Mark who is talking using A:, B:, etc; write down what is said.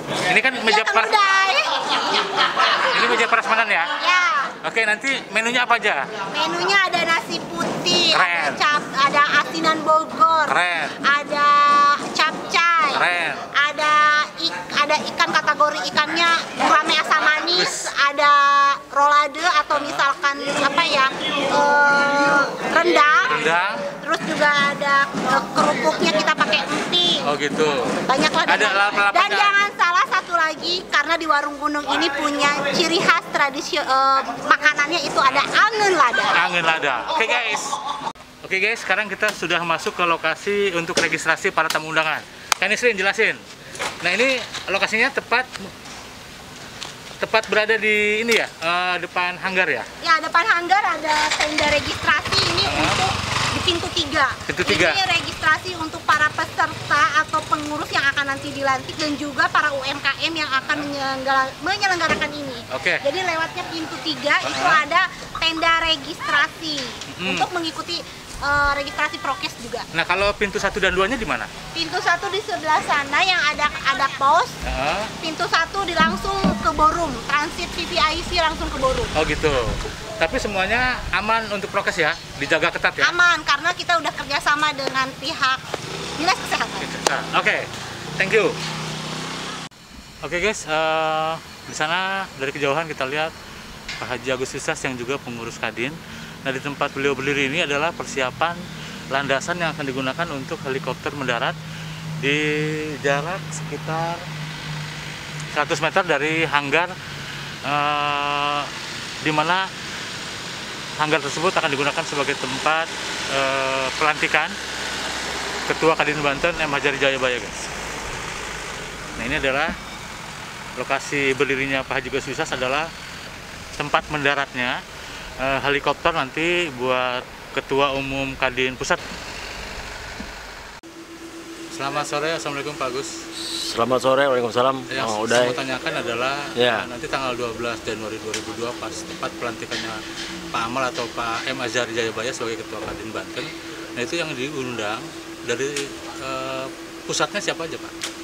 A: ini kan meja
B: Ya, Udai.
A: ini meja parasmanan ya?
B: Ya,
A: Oke nanti menunya apa aja?
B: menunya ada nasi putih,
A: Keren.
B: ada cap, ada asinan Bogor,
A: Keren.
B: ada capcay,
A: Keren.
B: Ada ik, ada ikan kategori ikannya gurame asam manis, ada rolade atau misalkan apa ya eh, rendang,
A: Rendang.
B: terus juga ada eh, kerupuknya kita pakai emping.
A: Oh gitu.
B: Banyak lah
A: Ada lalapan.
B: Dan jangan salah satu lagi karena di warung gunung ini punya ciri khas tradisi eh, makanannya itu ada angin lada.
A: Angin lada. Oke guys. Oke guys, sekarang kita sudah masuk ke lokasi untuk registrasi para tamu undangan. Kan Isrin jelasin. Nah ini lokasinya tepat tepat berada di ini ya eh, depan hanggar ya.
B: Ya depan hanggar ada tenda registrasi ini untuk di pintu tiga.
A: Pintu tiga.
B: Ini registrasi untuk para peserta atau pengurus yang akan nanti dilantik dan juga para UMKM yang akan menyelenggara- menyelenggarakan ini.
A: Oke.
B: Jadi lewatnya pintu tiga itu
A: Uh-huh.
B: ada tenda registrasi
A: Hmm.
B: untuk mengikuti eh, registrasi prokes juga.
A: Nah kalau pintu satu dan duanya di mana?
B: Pintu satu di sebelah sana yang ada ada pos.
A: Heeh.
B: Pintu satu di langsung ke Borum, transit VVIP langsung ke Borum.
A: Oh gitu. Tapi semuanya aman untuk prokes ya, dijaga ketat ya.
B: aman karena kita udah kerjasama dengan pihak dinas kesehatan.
A: Oke, thank you. Oke guys, eh, di sana dari kejauhan kita lihat Pak Haji Agus Sisas yang juga pengurus Kadin. Nah di tempat beliau berdiri ini adalah persiapan landasan yang akan digunakan untuk helikopter mendarat di jarak sekitar 100 meter dari hanggar eh, di mana hanggar tersebut akan digunakan sebagai tempat eh, pelantikan Ketua Kadin Banten M. Hajari Jayabaya guys. Nah ini adalah lokasi berdirinya Pak Haji Gus adalah tempat mendaratnya eh, helikopter nanti buat Ketua Umum Kadin Pusat. Selamat sore, Assalamualaikum Pak Gus.
C: Selamat sore, Waalaikumsalam.
A: Yang
C: Oh,
A: saya
C: udah.
A: mau tanyakan adalah
C: Ya.
A: eh, nanti tanggal 12 Januari 2002 pas tepat pelantikannya Pak Amal atau Pak M. Azhar Jayabaya sebagai Ketua Kadin Banten. Nah itu yang diundang dari eh, pusatnya siapa aja Pak?